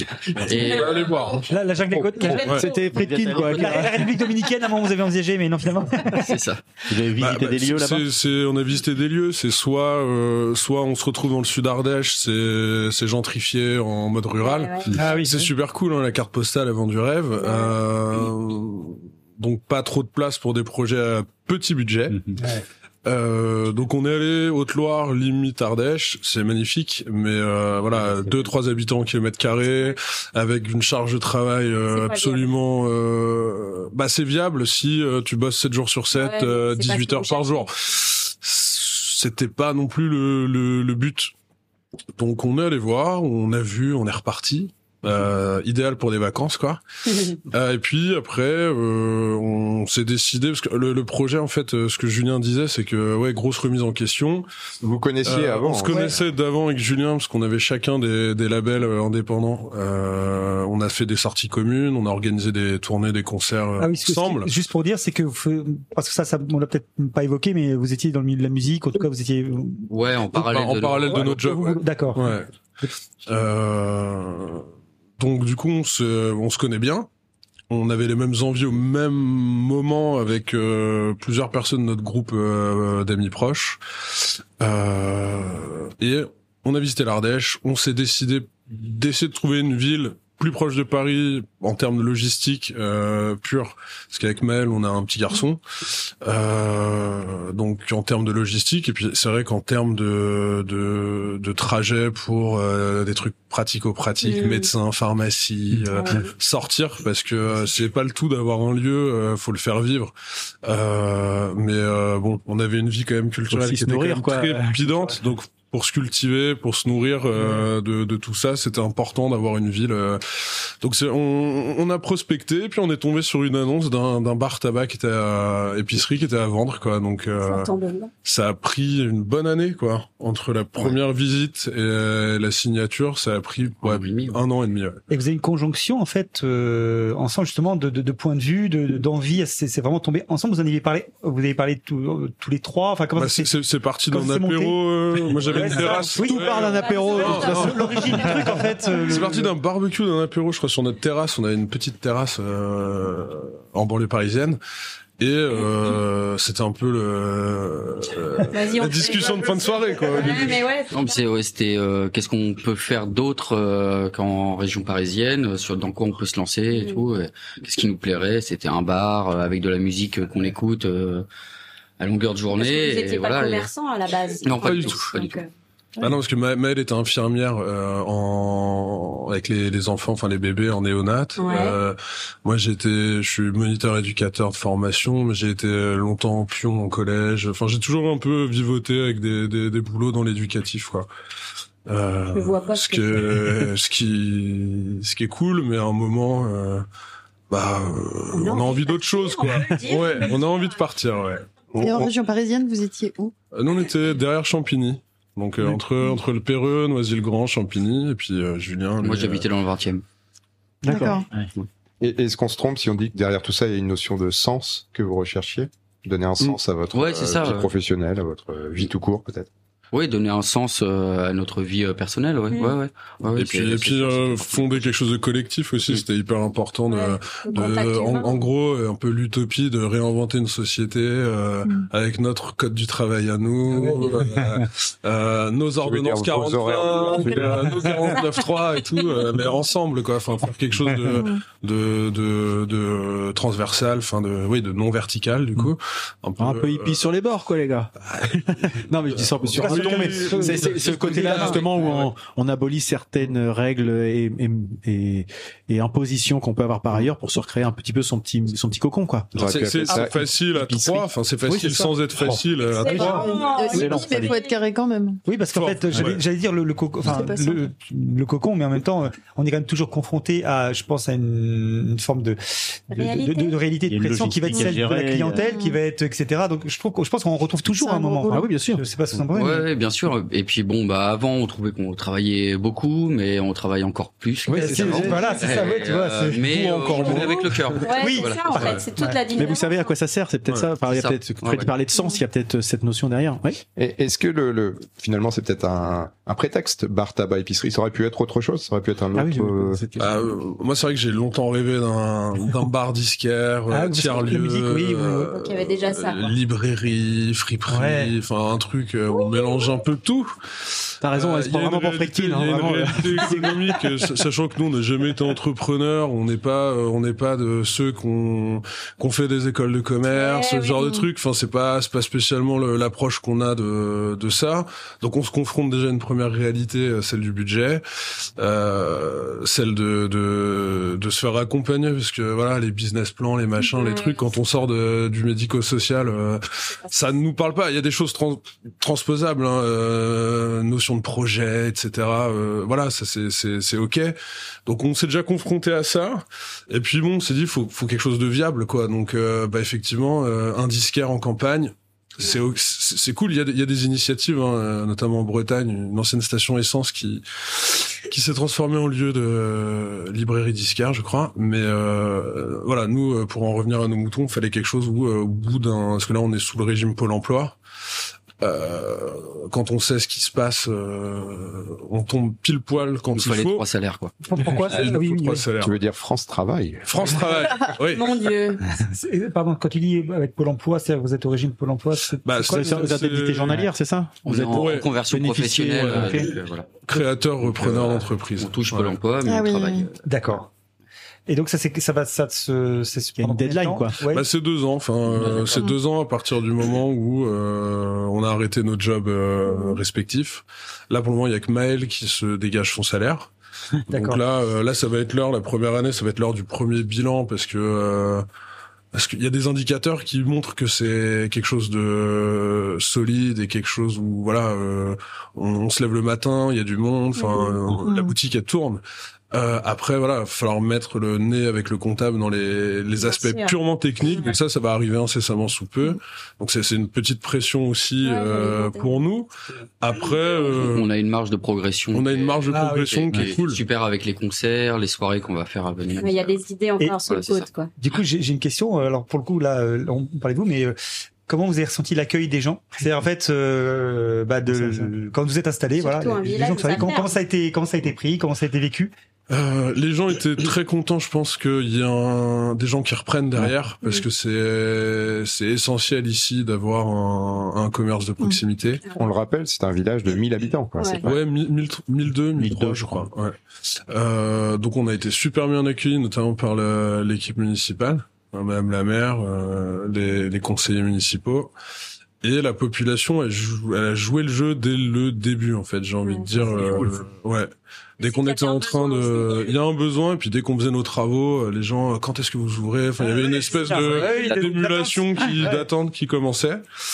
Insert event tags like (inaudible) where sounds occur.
Et Allez voir. La, la jungle des côtes. Ouais. C'était Fritkin, quoi. La, la République dominicaine, à un moment, vous avez envisagé, mais non, finalement. (laughs) c'est ça. Vous avez visité Bah, bah, des lieux là-bas c'est- On a visité des lieux. C'est soit, euh, soit on se retrouve dans le sud Ardèche, c'est c'est gentrifié en mode rural. Ouais, ouais. Ah oui. C'est super cool, hein, la carte postale avant du rêve. Euh, donc pas trop de place pour des projets à petit budget. Euh, donc on est allé Haute-Loire, limite Ardèche, c'est magnifique, mais euh, voilà, deux trois habitants au kilomètre carré, avec une charge de travail euh, absolument, euh, bah c'est viable si euh, tu bosses 7 jours sur 7, Ouais, euh, c'est pas 18 ce qu'on heures par jour. C'était pas non plus le, le, le but. Donc on est allé voir, on a vu, on est reparti. Euh, idéal pour des vacances quoi. (laughs) Euh, et puis après, euh, on s'est décidé parce que le, le projet en fait, euh, ce que Julien disait, c'est que ouais, grosse remise en question. Vous connaissiez Euh, avant. On se hein. connaissait d'avant avec Julien parce qu'on avait chacun des, des labels euh, indépendants. Euh, on a fait des sorties communes, on a organisé des tournées, des concerts euh, Ah oui, ce que- ensemble. juste pour dire, c'est que vous, parce que ça, ça, on l'a peut-être pas évoqué, mais vous étiez dans le milieu de la musique, en tout cas, vous étiez. Ouais, en parallèle. en de parallèle de notre job. ouais. D'accord. Ouais. Euh, donc du coup, on se, on se connaît bien. On avait les mêmes envies au même moment avec euh, plusieurs personnes de notre groupe euh, d'amis proches. Euh, et on a visité l'Ardèche. On s'est décidé d'essayer de trouver une ville plus proche de Paris en termes de logistique euh, pure. Parce qu'avec Mel, on a un petit garçon. Euh, donc en termes de logistique, et puis c'est vrai qu'en termes de, de, de trajet pour euh, des trucs pratico-pratiques, Mhm. médecin, pharmacie, euh, Ouais. sortir, parce que euh, c'est pas le tout d'avoir un lieu, euh, faut le faire vivre. Euh, mais euh, bon, on avait une vie quand même culturelle qui était quand nourrir, même quoi. très pedante, donc pour se cultiver, pour se nourrir euh, de, de tout ça, c'était important d'avoir une ville. euh. Donc c'est, on, on a prospecté, puis on est tombé sur une annonce d'un, d'un bar tabac qui était à épicerie qui était à vendre, quoi. Donc euh, Ça a pris une bonne année, quoi. Entre la première visite et la signature, ça a pris ouais, Un an et demi, ouais. un an et demi. ouais. Et vous avez une conjonction, en fait, euh, ensemble, justement, de, de, de points de vue, de, de- d'envie. C'est, c'est vraiment tombé ensemble. Vous en avez parlé, vous avez parlé tous, tous les trois. Enfin, comment Bah, ça c'est, s'est- c'est, c'est parti d'un apéro. euh, moi j'avais une terrasse. Oui, Tout Ouais, part d'un apéro. L'origine du truc, en fait. euh, C'est parti d'un barbecue, d'un apéro, je crois, sur notre terrasse. On avait une petite terrasse euh, en banlieue parisienne. Et euh, c'était un peu le, euh, la discussion de fin de soirée, quoi. Ouais, mais ouais. Non, mais c'est ouais, c'était euh, qu'est-ce qu'on peut faire d'autre euh, qu'en région parisienne, sur dans quoi on peut se lancer et Mm. tout. Qu'est-ce qui nous plairait? C'était un bar euh, avec de la musique euh, qu'on écoute euh, à longueur de Parce journée. que vous et étiez pas voilà, et- commerçant à la base. Non, pas, Pas du tout. Pas du tout. Donc, Ah non, parce que Ma- Maëlle était infirmière euh, en avec les, les enfants, enfin les bébés en néonat. Ouais. Euh, moi, j'étais, je suis moniteur éducateur de formation, mais j'ai été longtemps en pion en collège. Enfin, j'ai toujours un peu vivoté avec des, des, des boulots dans l'éducatif, quoi. Euh, Je vois pas ce que (laughs) ce qui ce qui est cool, mais à un moment, euh, bah, euh, on, a envie d'autre chose, quoi. on. Ouais, on a envie de partir, ouais. Et en On- région parisienne, vous étiez où? Euh, Nous, on était derrière Champigny. Donc, euh, entre, entre le Perreux, Noisy-le-Grand, Champigny, et puis euh, Julien. Moi, j'habitais dans le 20e. D'accord. Et est-ce qu'on se trompe si on dit que derrière tout ça, il y a une notion de sens que vous recherchiez? Donner un sens à votre Ouais, euh, ça, vie ouais. professionnelle, à votre vie tout court, peut-être? Oui, donner un sens euh, à notre vie euh, personnelle, ouais, Mm. ouais, ouais. ouais, ouais, et puis, et puis euh, fonder quelque chose de collectif aussi, Mm. c'était hyper important de, de- en, en gros, un peu l'utopie de réinventer une société euh, Mm. avec notre code du travail à nous, euh, euh, nos (laughs) ordonnances dire vos 45, horaires de- euh, nos 49.3 et tout, euh, mais ensemble, quoi. Enfin, faire quelque chose de, de, de, de transversal, enfin de, oui, de non vertical, du coup. Un peu hippie sur les bords, quoi, les gars. (laughs) non, mais je dis ça un peu sur Pardon, mais c'est c'est ce côté-là justement où on, on abolit certaines règles et, et, et, et impositions qu'on peut avoir par ailleurs pour se recréer un petit peu son petit son petit cocon quoi. C'est c'est- c'est facile à trois, enfin c'est Oui, facile c'est ça. sans être facile à C'est trois. Euh, oui, mais faut être carré quand même. Oui, parce qu'en fait, j'allais dire le, le, coco, enfin, le, le cocon, mais en même temps, euh, on est quand même toujours confronté à, je pense, à une, une forme de, Réalité. de- réalité pression qui va être celle de la clientèle, euh. qui va être, etc. Donc, je trouve, je pense qu'on retrouve toujours un moment. Enfin, Ah oui, bien sûr. Je sais pas si c'est Ouais, bien sûr. Et puis bon, bah avant, on trouvait qu'on travaillait beaucoup, mais on travaille encore plus. Ouais, c'est- voilà, c'est ça, ouais, tu vois, Euh, c'est- mais euh, encore on avec le cœur. Ouais, Oui, c'est voilà. ça en fait, c'est toute la Mais dynamique. vous savez à quoi ça sert C'est peut-être Ouais, ça. Enfin, il y a peut-être ouais. parlais de sens, il y a peut-être cette notion derrière. Oui. Et Est-ce que le, le finalement c'est peut-être un, un prétexte bar tabac épicerie? Ça aurait pu être autre chose. Ça aurait pu être un autre. Ah oui, euh, Ah, euh, moi, c'est vrai que j'ai longtemps rêvé d'un d'un bar disquaire, Ah, euh, tiers lieu, musique, oui, oui, oui. euh, Donc, il y avait déjà ça, quoi. librairie, friperie, enfin un truc euh, où on mélange un peu tout. T'as raison, Euh, c'est pas a une vraiment pour a Hein, une vraiment, euh. réalité (laughs) économique, euh, sa- sachant que nous, on n'a jamais été entrepreneurs, on n'est pas, euh, on n'est pas de ceux qu'on qu'on fait des écoles de commerce, ce genre de trucs. Enfin, c'est pas, c'est pas spécialement le- l'approche qu'on a de de ça. Donc, on se confronte déjà à une première réalité, euh, celle du budget, euh, celle de, de de se faire accompagner, parce que voilà, les business plans, les machins, les trucs, quand on sort de, du médico-social, euh, ça ne nous parle pas. Il y a des choses trans- transposables, hein, euh, notion de projet, etc. euh, voilà, ça c'est c'est c'est ok. Donc on s'est déjà confronté à ça. Et puis bon, on s'est dit faut faut quelque chose de viable quoi. Donc euh, bah effectivement, euh, un disquaire en campagne. C'est c'est cool. Il y a des, il y a des initiatives, hein, euh, notamment en Bretagne, une ancienne station essence qui qui s'est transformée en lieu de euh, librairie disquaire, je crois. Mais euh, voilà, nous, pour en revenir à nos moutons, il fallait quelque chose où, euh, au bout d'un, parce que là, on est sous le régime Pôle Emploi. Euh, quand on sait ce qui se passe, euh, on tombe pile poil quand Il il, fallait faut. trois salaires, quoi. Pourquoi Ah oui, oui, trois oui. salaires. Tu veux dire France Travail France Travail. Oui. (laughs) Mon Dieu. Pardon, quand tu dis avec Pôle Emploi, c'est vous êtes au régime Pôle Emploi, c'est Bah, c'est quoi Vous êtes journalière, c'est ça Vous êtes en ouais, conversion professionnelle. ouais, euh, ok. donc, euh, voilà. Créateur, repreneur euh, d'entreprise. On touche. Pôle emploi, mais Ah on oui. travaille. D'accord. Et donc ça c'est ça va ça se c'est Il y a une deadline, quoi. Ouais. Bah, c'est deux ans. Enfin, euh, c'est deux ans à partir du moment où euh, on a arrêté nos jobs euh, respectifs. Là, pour le moment, il y a que Maël qui se dégage son salaire. (laughs) Donc là, euh, là, ça va être l'heure. La première année, ça va être l'heure du premier bilan parce que euh, parce qu'il y a des indicateurs qui montrent que c'est quelque chose de solide et quelque chose où voilà, euh, on, on se lève le matin, il y a du monde. Enfin, euh, la boutique elle tourne. Euh, après, voilà, il va falloir mettre le nez avec le comptable dans les, les aspects purement techniques. Donc ça, ça va arriver incessamment sous peu. Donc c'est c'est une petite pression aussi Ouais, euh, pour nous. Après, euh, On a une marge de progression. on a une marge de Ah oui, progression qui est cool. super avec les concerts, les soirées qu'on va faire à venir. Mais il y a des idées encore sur voilà, le code, quoi. Du coup, j'ai j'ai une question. euh, Alors pour le coup, là, euh, on parlait de vous, mais euh, comment vous avez ressenti l'accueil des gens? C'est en fait, euh, bah, de quand vous êtes installé, voilà, les gens qui sont allés, ça comment, comment ça a été, comment ça a été pris, comment ça a été vécu? Euh, les gens étaient très contents. Je pense qu'il y a un- des gens qui reprennent derrière parce que c'est c'est essentiel ici d'avoir un, un commerce de proximité. On le rappelle, c'est un village de 1000 habitants. Quoi. Ouais. C'est pas- Ouais, 1000, 1002, 1003, 1002, je crois. Ouais. Euh, donc on a été super bien accueillis, notamment par l'équipe municipale, Madame la maire, euh, les, les conseillers municipaux. Et la population, elle, joue- elle a joué le jeu dès le début, en fait, j'ai envie de dire. euh, ouais. Dès qu'on y était avait en train de, il y a un besoin, et puis dès qu'on faisait nos travaux, euh, les gens, euh, quand est-ce que vous ouvrez? Enfin, il y avait une espèce de d'émulation qui Ouais. d'attente qui commençait.